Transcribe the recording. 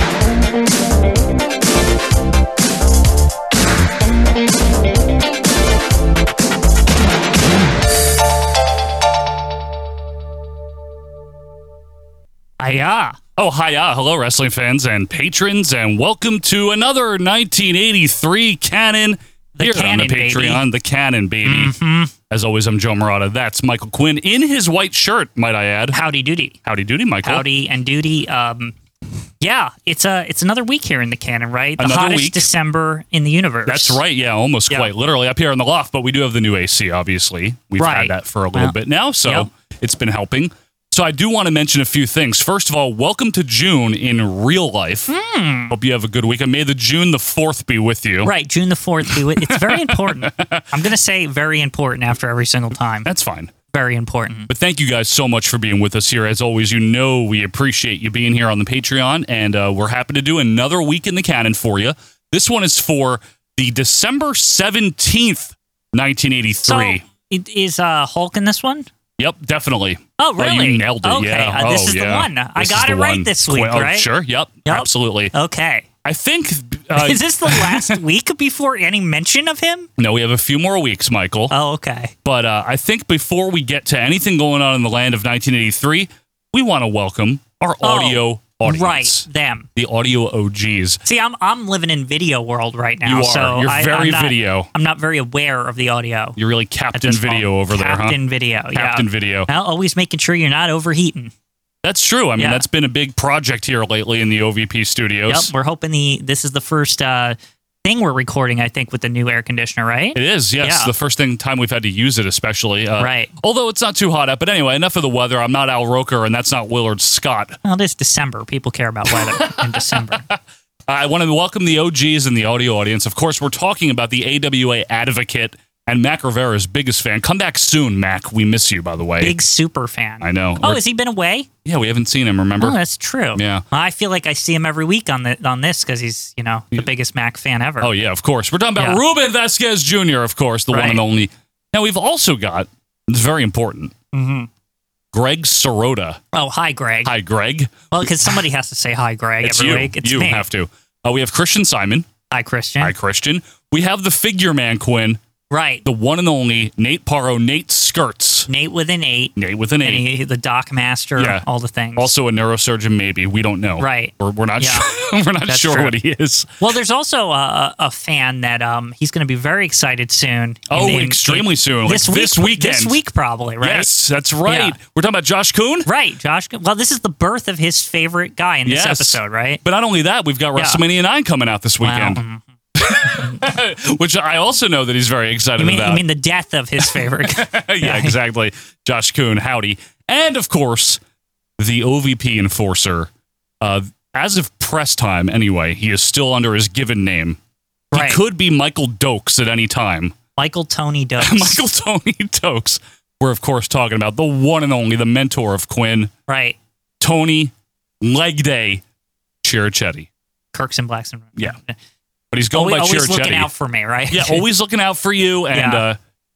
早っ Oh, hiya. Hello, wrestling fans and patrons, and welcome to another 1983 Canon The here on the Canon, baby. Mm-hmm. Patreon, the Canon baby. As always, I'm Joe Morata. That's Michael Quinn in his white shirt, might I add. Howdy doody. Howdy doody, Michael. Howdy and duty. Um, yeah, it's a it's another week here in the canon, right? The Another hottest week. December in the universe. That's right. Yeah, almost Yeah. quite literally up here on the loft, but we do have the new AC, obviously. We've Right. had that for a little Yeah. bit now, so Yeah. it's been helping. So I do want to mention a few things. First of all, welcome to June in real life. Hope you have a good week. And may the June the 4th be with you. Hmm. Right, June the fourth. be with- It's very important. I'm gonna say very important after every single time. That's fine. Very important. But thank you guys so much for being with us here. As always, you know we appreciate you being here on the Patreon, and uh, we're happy to do another week in the canon for you. This one is for the December 17th, 1983. So it is uh, Hulk in this one. Yep, definitely. Oh, really? you nailed it. Okay, Yeah. uh, this Oh, is the yeah. one. I This got is it the right one. this week, Well, right? Sure. Yep, Yep. Absolutely. Okay. I think. Uh, is this the last week before any mention of him? no, we have a few more weeks, Michael. Oh, okay. but uh, I think before we get to anything going on in the land of 1983, we want to welcome our Oh, audio audience, Right, them. the audio OGs. See, I'm I'm living in video world right now. You are. So You're I, I'm very not, video. I'm not very aware of the audio. You're really at Captain this moment. Video over there, huh? Captain Video. Yeah. Captain Video. Well, always making sure you're not overheating. That's true. I mean, Yeah. that's been a big project here lately in the OVP Yep. studios. We're hoping the this is the first uh, thing we're recording. I think with the new air conditioner, right? It is, yes. Yeah. The first thing time we've had to use it, especially. Uh, Right. Although it's not too hot out. But anyway, enough of the weather. I'm not Al Roker, and that's not Willard Scott. Well, it is December. People care about weather in December. I want to welcome the OGs and the audio audience. Of course, we're talking about the AWA advocate and Mac Rivera's biggest fan. Come back soon, Mac. We miss you, by the way. Big super fan. I know. Oh, We're- has he been away? yeah, we haven't seen him, remember? Oh, that's true. Yeah. Well, I feel like I see him every week on the on this because he's you know the biggest Mac fan ever. Oh yeah, of course. We're talking about Yeah. Ruben Vasquez Jr. Of course, the one Right. and only. Now we've also got. It's very important. Mhm. Greg Sorota. Oh, hi Greg. Hi, Greg. Well, because somebody has to say hi Greg It's every you. week. It's you me. have to. Uh, we have Christian Simon. hi Christian. Hi, Christian. We have the figure man Quinn, right. the one and only Nate Paro. Nate Skirts. Nate with an eight. Nate with an And A. he, the doc master. Yeah. All the things. Also a neurosurgeon, maybe we don't know. Right. We're, we're not. Yeah. Sure. we're not That's sure true. what he is. Well, there's also a, a a fan that um he's going to be very excited soon. Oh, In- in- extremely in- soon. Like This week, this weekend. This week, probably. Right. Yes, that's right. Yeah. We're talking about Josh Kuhn. Right, Josh. Well, this is the birth of his favorite guy in this Yes. episode, right? But not only that, we've got Yeah. WrestleMania 9 coming out this weekend, Wow. Mhm. which I also know that he's very excited You mean, about. you mean the death of his favorite guy? yeah, exactly. Josh Kuhn, howdy. And of course, the OVP enforcer. Uh, as of press time, anyway, he is still under his given name. Right. He could be Michael Dokes at any time. Michael Tony Dokes. Michael Tony Dokes. We're, of course, talking about the one and only, the mentor of Quinn, Right. Tony Leg Day Chirichetti. Kirks and Blacks and Yeah. But he's going Always, by always Chirichetti. looking out for me, right? Yeah, always looking out for you and Yeah. uh